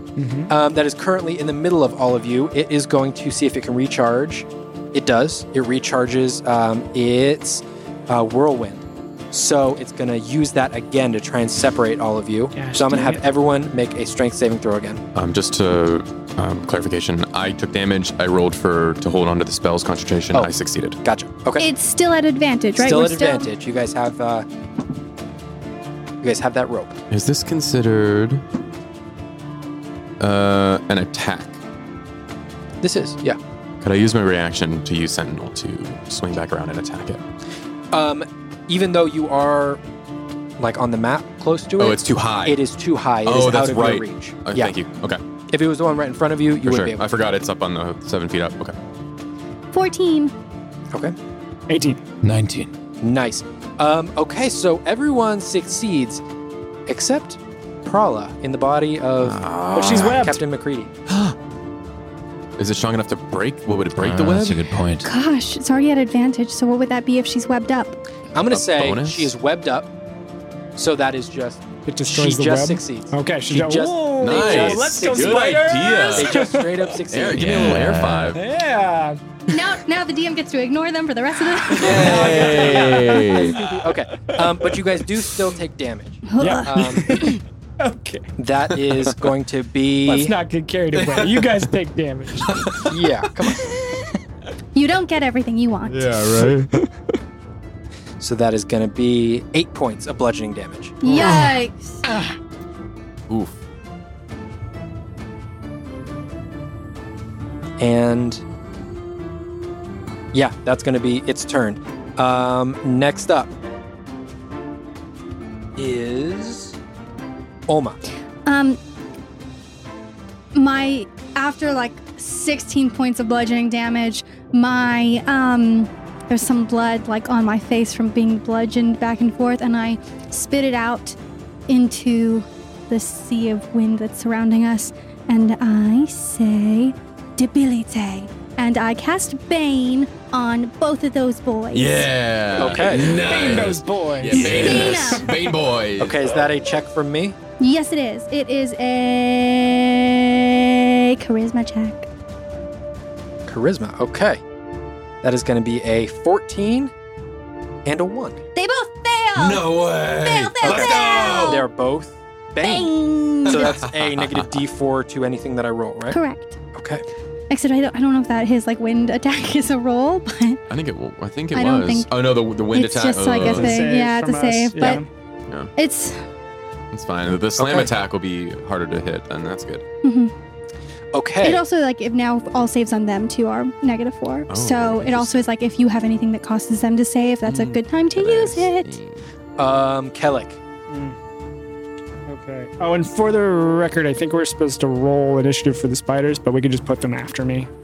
Mm-hmm. um, that is currently in the middle of all of you. It is going to see if it can recharge. It does. It recharges um, its uh, whirlwind. So it's going to use that again to try and separate all of you. Gosh, so I'm going to dang have everyone make a strength saving throw again. Um, just to um, clarification, I took damage. I rolled for to hold on to the spell's concentration. Oh. I succeeded. Gotcha. Okay. it's still at advantage, right? Still We're at advantage. You guys have uh, you guys have that rope. Is this considered uh, an attack? This is yeah. Could I use my reaction to use Sentinel to swing back around and attack it? Um, even though you are like on the map close to it, Oh, it's too high. it is too high. It is oh, that's out of right. your reach. Oh, yeah. Thank you. Okay, If it was the one right in front of you, you for would sure. be able. I forgot it's up on the seven feet up. Okay. Fourteen. Okay. 18. 19. Nice. Um, okay, so everyone succeeds except Prala in the body of But she's Ah. webbed. Captain McCready. Is it strong enough to break? What would it break Ah, Uh, the web? That's a good point. Gosh, it's already at advantage. So what would that be if she's webbed up? I'm gonna A say bonus? she is webbed up, so that is just she It destroys just the web. succeeds. Okay, she, She just. just- Whoa, Nice. Let's go, Good spiders! idea. They just straight up succeed. Air, give me a little air Yeah. five. Yeah. Now, now the DM gets to ignore them for the rest of the. Okay, um, but you guys do still take damage. Yeah. Um, Okay. that is going to be Let's not get carried away. You guys take damage. yeah. Come on. you don't get everything you want. So that is going to be eight points of bludgeoning damage. Yikes. Oof. And yeah, that's going to be its turn. Um, next up is Oma. Um, my after like 16 points of bludgeoning damage, my um, there's some blood like on my face from being bludgeoned back and forth, and I spit it out into the sea of wind that's surrounding us, and I say, debilite, and I cast bane on both of those boys. Yeah. Okay. Bang Uh, Nice. those boys. Yeah, Bane. Bane. Bane boy. Okay, is that a check from me? Yes, it is. It is a charisma check. Charisma. Okay. That is going to be a 14 and a 1. They both fail. No way. Fail, fail, fail. They're both bang. Bang. So that's a negative d4 to anything that I roll, right? Correct. Okay. Except I don't, I don't know if that his like wind attack is a roll, but I think it. wa- I think it I don't was. think- oh no, the, the wind it's attack. Oh, just like a Ugh. thing. yeah, it's a from us. save, Yeah. it's It's fine. The slam Okay. attack will be harder to hit, and that's good. mhm. Okay. it also like if now all saves on them too are negative four. Oh, so it also is like if you have anything that causes them to save, that's a good time to use it. Um, Kellic. Okay. Oh, and for the record, I think we're supposed to roll initiative for the spiders, but we can just put them after me.